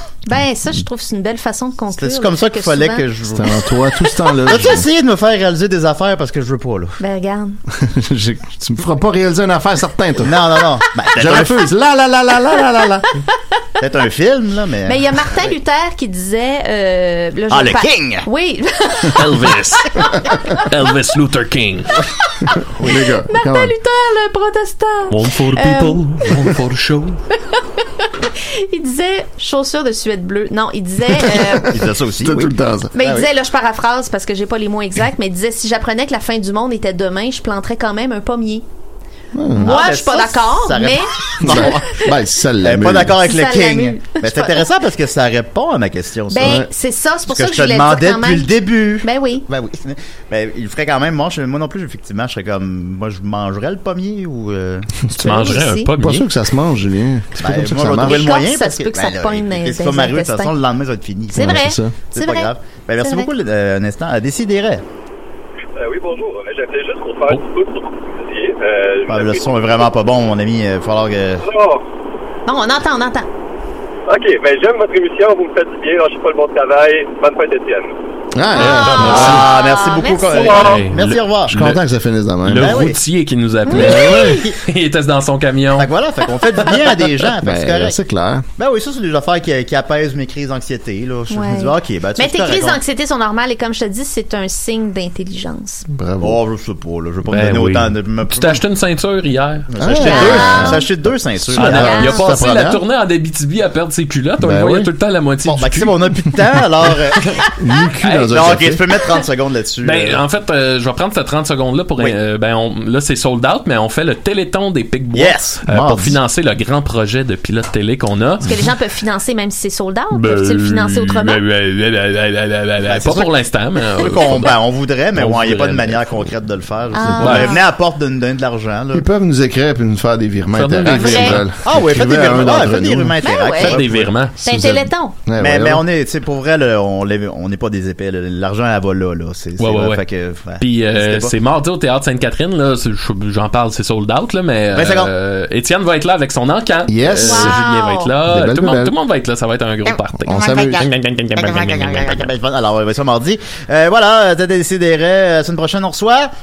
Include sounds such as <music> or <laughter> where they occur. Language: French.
Ben, ça, je trouve que c'est une belle façon de conclure. C'est comme ça parce qu'il fallait que souvent- je... C'était en toi tout ce temps-là. <laughs> As-tu essayé de me faire réaliser des affaires parce que je veux pas, là? Ben, regarde. J'ai- tu me feras pas réaliser une affaire certaine, toi. Non, non, non. Je refuse. La, la, la, la, la, la, la, la. Peut-être un film, là, mais... Mais Ben, il y a Martin Luther qui disait. euh, là, je Ah, vais le pas- king! Oui. <laughs> Elvis. Elvis Luther King. Oui, les gars. Martin Luther, le protestant. One for the Euh, people, one for the show. il disait chaussures de suède bleue. Non, il disait. <laughs> euh, Il faisait ça aussi, C'était Ben oui. tout le temps ça. Mais il disait, là, je paraphrase parce que j'ai pas les mots exacts, mais il disait si j'apprenais que la fin du monde était demain, je planterais quand même un pommier. Moi, Ah, ben je suis pas ça, d'accord, ça mais. Non. ben, si ça Elle est l'amuse. Euh, pas d'accord avec Si le ça l'amuse. King. Je Mais suis c'est pas- intéressant parce que ça répond à ma question, ça. Ben, c'est ça, c'est pour Ce ça que que, je te voulais dire demandais quand depuis même. le début. Ben oui. Ben oui. Ben, il le ferait quand même. Moi, je- moi non plus, effectivement, je serais comme. Moi, je mangerais le pommier ou. euh, Tu Pas sûr que ça se mange, Julien. C'est pas Ben, comme ça que moi, je ça vais trouver marche. le L'écorce, moyen ça parce se que, peut que ça ben, là, pomme dans les- qu'est-ce qui dans va les m'arriver? De toute intestins. façon, le lendemain, ça va être fini. C'est vrai. C'est ça. C'est C'est pas vrai. grave. Ben, merci C'est beaucoup, euh, un instant. À décider. Euh, oui, bonjour. Euh, J'appelais juste pour faire du pouce sur mon dossier. Euh, Ah, le son est vraiment pas bon, mon ami. Il va falloir que. non. Non, on entend, on entend. OK, ben j'aime votre émission, vous me faites du bien, je suis pas le bon travail. Bonne fête, Étienne. Ah, merci beaucoup. Hey, Merci, le- au revoir. Je suis content que ça finisse demain. Le Ben oui. Ben routier qui nous appelait. Il était dans son camion. Fait que voilà, fait qu'on fait du bien à des <laughs> gens. fait que c'est correct. c'est clair. Ben oui, ça, c'est des affaires qui, qui apaisent mes crises d'anxiété. Là. Je Ouais. me dis, OK, ben, tu Mais tes sais, je te crises raconte. d'anxiété sont normales et comme je te dis, c'est un signe d'intelligence. Bravo. Oh, je sais pas, là. Je vais pas Ben me donner oui. autant de. me- Tu t'es acheté une ceinture hier. J'ai Ah. acheté Ah. deux- j'ai acheté deux ceintures. Ah, madame. non, il a C'est passé ta la première? tournée en Abitibi à perdre ses culottes. On Ben le voyait oui. tout le temps la moitié du Maxime, cul. on a plus de temps, alors. <laughs> euh, Ah. Hey, non, non, ok, tu peux mettre 30 secondes là-dessus. Ben, euh. en fait, euh, je vais prendre cette 30 secondes-là pour. euh, ben, on- là, c'est sold out, mais on fait le téléthon des Pic Bois Yes! euh, pour Mardi. financer le grand projet de pilote télé qu'on a. Parce que les gens peuvent financer même si c'est sold out. Ben, Peuvent-ils le financer autrement? ben, ben, ben, ben, ben, ben, ben, ben, c'est Pas sûr pour l'instant, mais. Oui, euh, qu'on- ben, on voudrait, mais On ouais, il n'y a pas voudrait, de mais- manière concrète de le faire. Je sais Ah. pas. Ouais. Ben, venez à la porte de nous donner de l'argent. <laughs> Là. Ils peuvent nous écrire puis nous faire des virements Faire des interacts. virements. s'ils veulent. Ah oui, faites des Écrivez à un virements. Ah, d'entre faites des nous. virements Ben interacts. ouais. Faites des virements. Ben C'est un Si vous avez- téléthon. Ouais, Mais, voyons. mais on est, tu sais, pour vrai, là, on l'est- on n'est pas des épais. là. L'argent, elle va là. là. C'est c'est Ouais, ouais, vrai, ouais. fait que, ouais, Puis euh, n'hésitez pas. c'est mardi au théâtre Sainte-Catherine là, c'est- je- j'en parle, c'est sold out là, mais 20 secondes. euh, Étienne va être là avec son encan. Yes. Euh, Wow. Julien va être là, Des belles tout le monde, nouvelles. tout le monde va être là, ça va être un gros party. On s'amuse. Alors, on va ça mardi. Euh, voilà, t'as décidé, euh, la semaine prochaine, on reçoit.